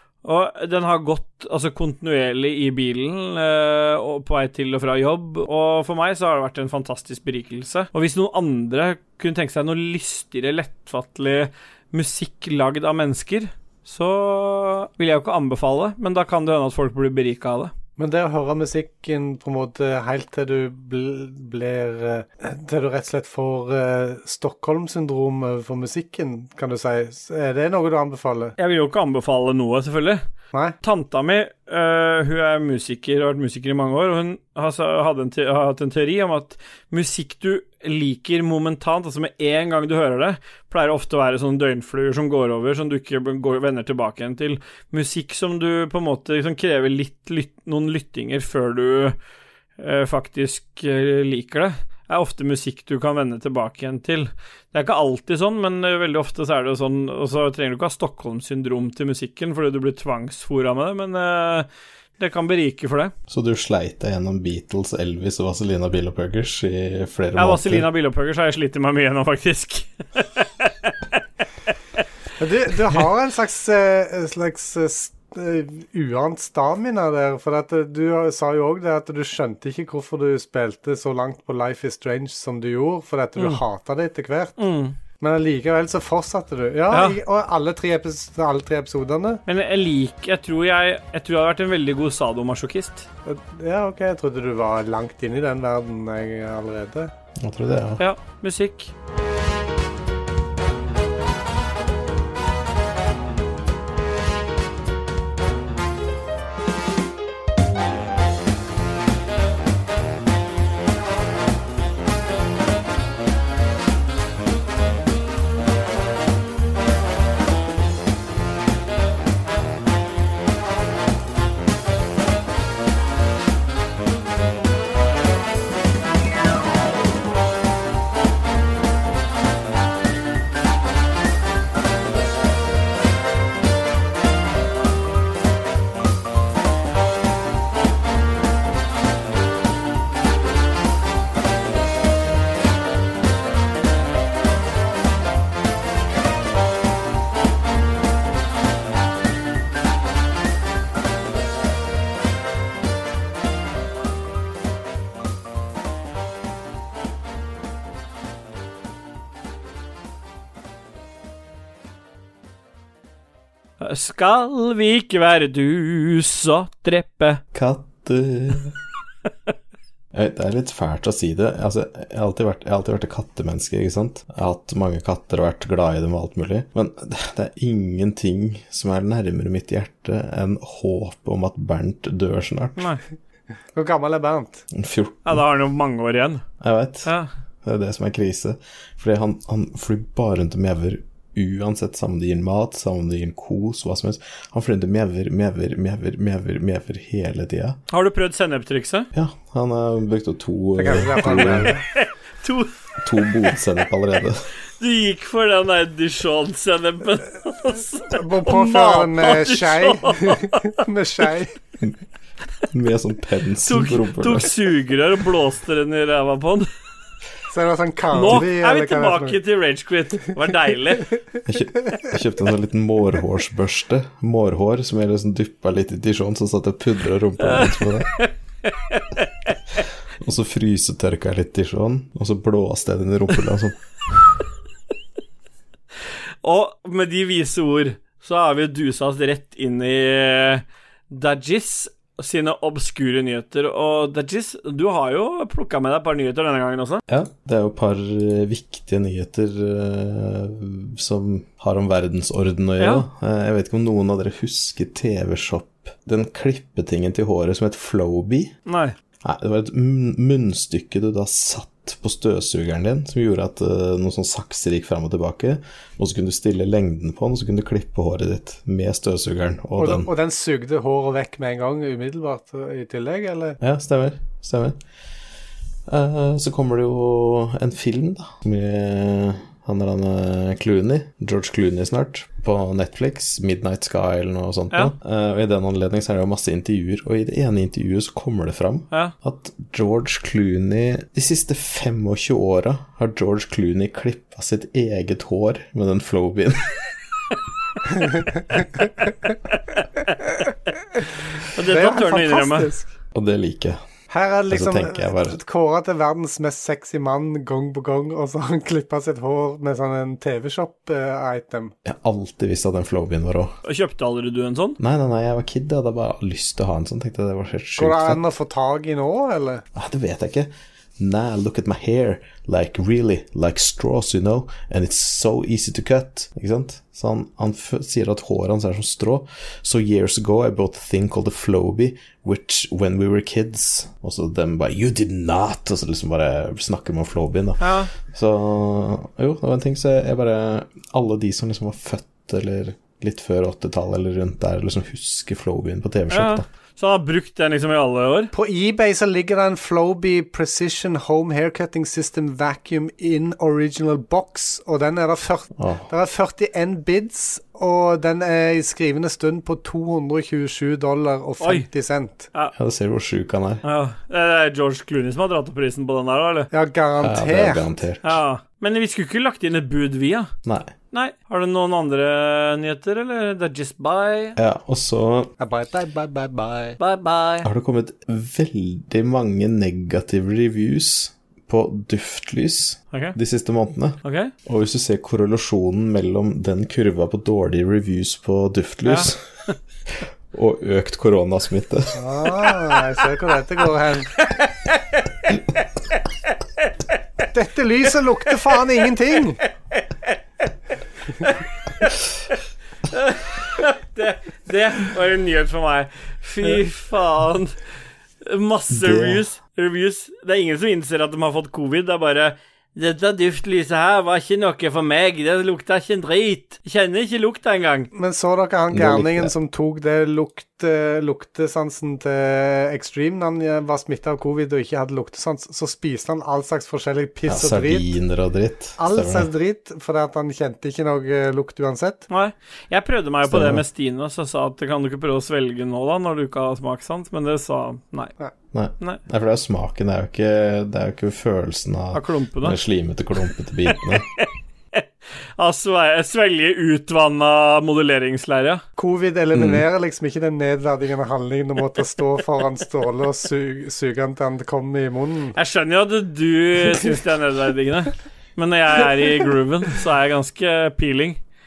Og den har gått altså, kontinuerlig i bilen eh, og på vei til og fra jobb, og for meg så har det vært en fantastisk berikelse. Og hvis noen andre kunne tenke seg noe lystigere, lettfattelig musikk lagd av mennesker, så vil jeg jo ikke anbefale, men da kan det hende at folk blir berika av det. Men det å høre musikken på en måte helt til du bl blir eh, Til du rett og slett får eh, Stockholm-syndrom for musikken, kan du si. Er det noe du anbefaler? Jeg vil jo ikke anbefale noe, selvfølgelig. Nei? Tanta mi øh, hun er musiker og har vært musiker i mange år, og hun har, sa- hadde en te har hatt en teori om at musikk du liker momentant, altså med en gang du hører det, pleier ofte å være sånne døgnfluer som går over, som du ikke b- går, vender tilbake igjen til. Musikk som du på en måte liksom krever litt, lytt, noen lyttinger før du øh, faktisk øh, liker det, er ofte musikk du kan vende tilbake igjen til. Det er ikke alltid sånn, men eh, veldig ofte så er det jo sånn, og så trenger du ikke ha Stockholm-syndrom til musikken fordi du blir tvangsfora med det, men eh, det kan berike for det. Så du sleit deg gjennom Beatles, Elvis og Vazelina Billopuggers i Jeg flere er måneder? Vazelina Billopphuggers, har jeg slitt meg mye nå, faktisk. Men Du, du har en slags, eh, slags eh, s- eh, uant stamina der. For at eh, du har- sa jo òg det at du skjønte ikke hvorfor du spilte så langt på Life is Strange som du gjorde, fordi at du Mm. hata det etter hvert. Men allikevel så fortsatte du. Ja, Ja. I, og alle tre, epis alle tre episodene. Men jeg liker Jeg tror jeg, jeg tror jeg hadde vært en veldig god sadomasochist. Ja, OK, jeg trodde du var langt inne i den verden jeg allerede. Jeg tror det, ja. Ja, musikk. Skal vi ikke være dus og drepe Katter Jeg vet, Det er litt fælt å si det. Altså, jeg, har alltid vært, jeg har alltid vært et kattemenneske. ikke sant? Jeg har hatt mange katter og vært glad i dem og alt mulig. Men det, det er ingenting som er nærmere mitt hjerte enn håpet om at Bernt dør snart. Nei. Hvor gammel er Bernt? 14, Ja, da har han jo mange år igjen. jeg veit. Ja. Det er det som er krise. Fordi han, han flyr bare rundt og mjauer uansett, samme om det gir mat, samme om det gir kos, hva som helst. Han flyr rundt og mjauer, mjauer, mjauer, mjauer, mjauer hele tida. Har du prøvd senneptrikset? Ja, han har brukt opp to Det er kanskje derfor han er det. To to botsennep allerede. Du gikk for den der Dijon-sennepen. Må påføre den med skei. eh, med skei. Med sånn pensel Tok, på tok rumpehullet. sugerør og blåste den i ræva på den. Så er det sånn candy Nå er vi eller hva det er for noe. tilbake til ragequit. Det var deilig. Jeg, kjøp, jeg kjøpte en sånn liten mårhårsbørste. Mårhår som jeg liksom dyppa litt i Dijon, så satt jeg og pudra rumpa litt på det. Og så frysetørka jeg litt Dijon, og så blåste jeg den i rumpehullet. og Sånn. Og med de vise ord så har vi dusa oss rett inn i eh, Dajis sine obskure nyheter. Og Dajis, du har jo plukka med deg et par nyheter denne gangen også. Ja, det er jo et par eh, viktige nyheter eh, som har om verdensorden å gjøre. da. Eh, jeg vet ikke om noen av dere husker TV-Shop, den klippetingen til håret som het Flowbee. Nei. Nei, det var et mun- munnstykke du da satt på støvsugeren din, som gjorde at eh, noen sånn sakser gikk fram og tilbake. Og så kunne du stille lengden på den, og så kunne du klippe håret ditt med støvsugeren og, Og, den- den. og den sugde håret vekk med en gang umiddelbart eh, i tillegg, eller? Ja, stemmer. Stemmer. Eh, så kommer det jo en film, da, med han der han eh, Clooney, George Clooney snart, på Netflix. 'Midnight Sky' eller noe sånt. Ja. da. Eh, og I den anledning så er det jo masse intervjuer, og i det ene intervjuet så kommer det fram Ja. at George Clooney De siste 25 åra har George Clooney klippa sitt eget hår med den flowbien. Og dette jo tør han innrømme. og det liker jeg. Her er det Altså, liksom tenker jeg bare- kåra til verdens mest sexy mann gang på gang, og så har han klippa sitt hår med sånn en TV-shop-item. Jeg har alltid visst at den flowbien var rå. Kjøpte allerede du en sånn? Nei, nei, nei, jeg var kid, jeg hadde bare lyst til å ha en sånn. Tenkte jeg det var helt Går sjukt det fett. an å få tak i nå, eller? Ah, det vet jeg ikke. Nah, look at my hair. Like really, like straws, you know. And it's so easy to cut. Ikke sant? Så han, han f sier at håret hans er som strå. So years ago I bought a thing called a Floby, which when we were kids Og så dem bare You did not! Og så liksom bare snakker man om Flobyen, da. Så jo, det var en ting. Så jeg bare Alle de som liksom var født eller litt før 80-tallet eller rundt der, liksom husker Flobyen på TV-Shop, da. Så han har brukt den liksom i alle år. På eBay så ligger det en Floby Precision Home Haircutting System Vacuum in Original Box, og den er det, 40, Åh. der er 41 bids, og den er i skrivende stund på 227 dollar og Oi. 50 cent. Ja, da ser du hvor sjuk han er. Ja, det er George Clooney som har dratt opp prisen på den der, da, eller? Ja, Ja, det er garantert. garantert. Ja. Men vi skulle ikke lagt inn et bud, vi, da. Nei. Nei. Har du noen andre nyheter, eller? Det er just bye. Ja, og så Ja, bare bye, bye, bye, bye. Bye, bye. har det kommet veldig mange negative reviews på duftlys Ok. de siste månedene. Ok? Og hvis du ser korrelasjonen mellom den kurva på dårlige reviews på duftlys og økt koronasmitte Ah, jeg ser hvor dette går hen. Dette lyset lukter faen ingenting. Det var en nyhet for meg. Fy faen. Masse Det- reviews. reviews. Det er ingen som innser at de har fått covid. Det er bare dette duftlyset her var ikke noe for meg. Det lukta ikke en drit. Kjenner ikke lukta engang. Men så dere han likte gærningen jeg. som tok det lukt, eh, luktesansen til Extreme da han eh, var smitta av covid og ikke hadde luktesans? Så spiste han all slags forskjellig ja, piss og drit. Sardiner og dritt. All Stemmer slags det? drit, fordi at han kjente ikke noe eh, lukt uansett. Nei. Jeg prøvde meg jo på Stemmer det det. med Stine, så jeg sa at kan du ikke prøve å svelge nå, da, når du ikke har smakssans? Men det sa nei. Nei. Nei. Nei, for det er jo smaken, det er jo ikke, det er jo ikke følelsen av Av klumpene. de slimete, klumpete bitene. Av sve- svelge utvanna moduleringsleire. Covid eliminerer Mm. liksom ikke den nedverdigende handlingen om å måtte stå foran Ståle og su- suge han til han kom i munnen. Jeg skjønner jo at du syns det er nedverdigende, men når jeg er i grooven, så er jeg ganske peeling.